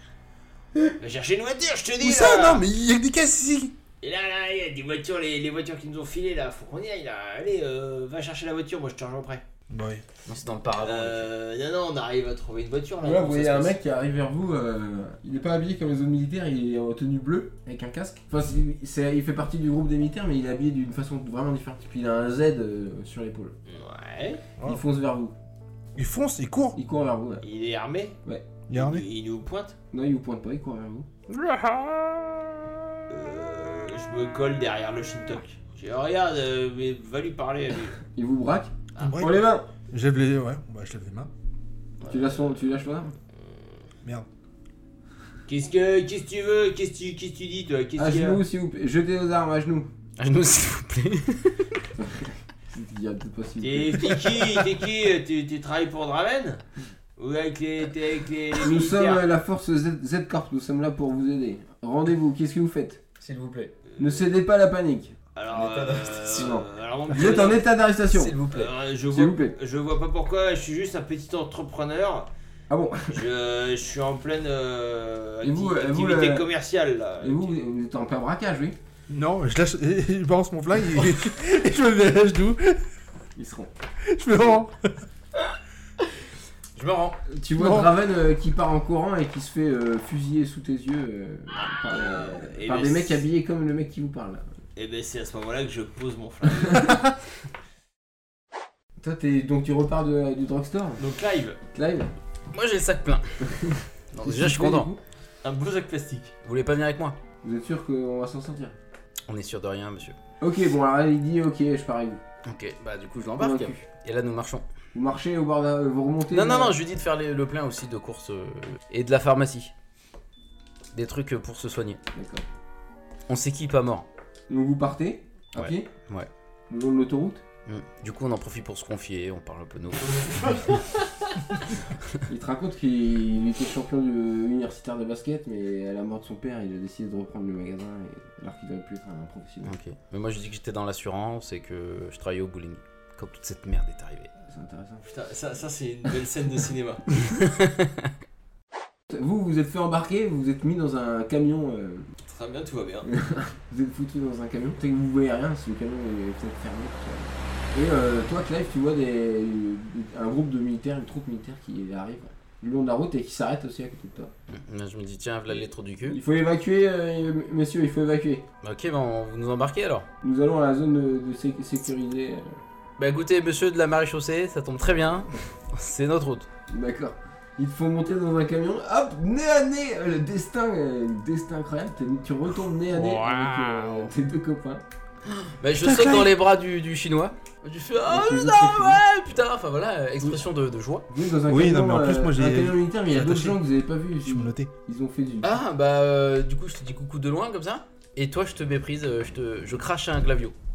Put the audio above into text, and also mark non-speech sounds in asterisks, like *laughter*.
Va chercher une voiture, je te dis Où là. ça Non, mais il y a que des caisses ici Et là, là, il y a des voitures, les, les voitures qui nous ont filé là, faut qu'on y aille là. Allez, euh, va chercher la voiture, moi je te rejoins après. Ouais. Non, c'est dans le paravent. Euh, non, non, on arrive à trouver une voiture là. Voilà, Ah vous comment ça voyez se un passe mec qui arrive vers vous, euh, il n'est pas habillé comme les autres militaires, il est en tenue bleue, avec un casque. Enfin, c'est- c'est- il fait partie du groupe des militaires, mais il est habillé d'une façon vraiment différente. Puis il a un Z euh, sur l'épaule. Ouais, Oh. Ah. Il fonce vers vous, Il fonce, il court il court vers vous. ouais. il est armé. Il est armé Il, il nous pointe. Non, il vous pointe pas, il court vers vous. Euh, je me colle derrière le Shintok. Je dis, regarde, euh, mais va lui parler à lui. *laughs* Il vous braque. Ah. Prends les mains Je lève les... Ouais, bah, je lève les mains. Tu lâches ton- tu lâches ton arme Merde. Qu'est-ce que, qu'est-ce que tu veux, qu'est-ce que, tu- qu'est-ce que tu dis toi, qu'est-ce À qu'il y a genoux, s'il Ah, vous plaît. Jetez vos armes à genoux. À genoux, s'il vous *laughs* plaît. Il y a peut-être pas si. T'es t'es qui, t'es qui, tu, tu travailles pour Draven Ou avec les, t'es avec les, les Nous sommes militaires euh, la force Z, Z Corp, nous sommes là pour vous aider. Rendez-vous, qu'est-ce que vous faites S'il vous plaît. Ne cédez pas à la panique. Alors, En état d'arrestation. euh, alors, on me Vous êtes en dit- état d'arrestation. S'il vous plaît. Euh, je, S'il vois, vous plaît. je vois pas pourquoi, je suis juste un petit entrepreneur. Ah bon Je, je suis en pleine euh, Et vous, acti- et vous, activité euh, commerciale là. Et vous, vous êtes en plein braquage, oui Non, je lâche... *laughs* Je balance mon flingue et, *laughs* et je me mets à genoux. Ils seront. Je me rends. Je me rends. Tu vois Non. Draven euh, qui part en courant et qui se fait euh, fusiller sous tes yeux euh, par, euh, et par ben, des mecs c'est- habillés comme le mec qui vous parle. là. Et ben c'est à ce moment-là que je pose mon flingue. *laughs* Toi, t'es- donc tu repars de- du drugstore Donc live, Clive Moi, j'ai le sac *laughs* plein. Non, Qu'est-ce déjà, que je suis tu fais, content. du coup un beau sac plastique. Vous voulez pas venir avec moi Vous êtes sûr qu'on va s'en sortir On est sûr de rien, monsieur. Ok, bon, alors il dit ok, je pars avec vous. Ok, bah du coup, je l'embarque. Convaincu. Et là, nous marchons. Vous marchez au bord d'un- vous remontez. Non, non, non, je lui dis de faire les- le plein aussi de courses euh, et de la pharmacie. Des trucs euh, pour se soigner. D'accord. On s'équipe à mort. Donc vous partez à Ouais. pied Ouais. Le long de l'autoroute Mm. Du coup, on en profite pour se confier, on parle un peu de nous. Il te raconte qu'il était champion du- universitaire de basket, mais à la mort de son père, il a décidé de reprendre le magasin et- alors qu'il ne devait plus être un professionnel. Ok. Mais moi, je dis que j'étais dans l'assurance et que je travaillais au bowling. Quand toute cette merde est arrivée. C'est intéressant. Putain, ça, ça c'est une belle scène de cinéma. Vous, vous êtes fait embarquer, vous vous êtes mis dans un camion. euh, Très bien, tout va bien. Vous êtes foutu dans un camion, peut-être que vous voyez rien si le camion est peut-être fermé. tout ça. Et euh, toi, Clive, tu vois des, un groupe de militaires, une troupe militaire qui arrive le long de la route et qui s'arrête aussi à côté de toi. Là, je me dis, tiens, voilà les trous du Il cul. faut évacuer, euh, messieurs, il faut évacuer. Ok, bah, on, vous nous embarquez alors. Nous allons à la zone de, de sé- sécurisée. euh, Bah écoutez, monsieur de la maréchaussée, ça tombe très bien. *laughs* C'est notre route. D'accord. Il te faut monter dans un camion, hop, nez à nez euh, Le destin, euh, destin incroyable, t'es- tu retombes nez à nez avec euh, tes deux copains. Bah, je saute dans les bras du, du chinois. Je fais Ah, les putain, autres, c'est ouais, putain. Enfin voilà, expression de, de joie. Vous êtes dans un Oui, camion, non, mais en plus, euh, moi, dans un j'ai- camion militaire, mais il y a j'ai d'autres attaché. gens que vous avez pas vus. Je suis menotté. Ils ont fait du. Ah, bah euh, du coup, je te dis coucou de loin comme ça. Et toi, je te méprise, euh, je, te, je crache un glavio.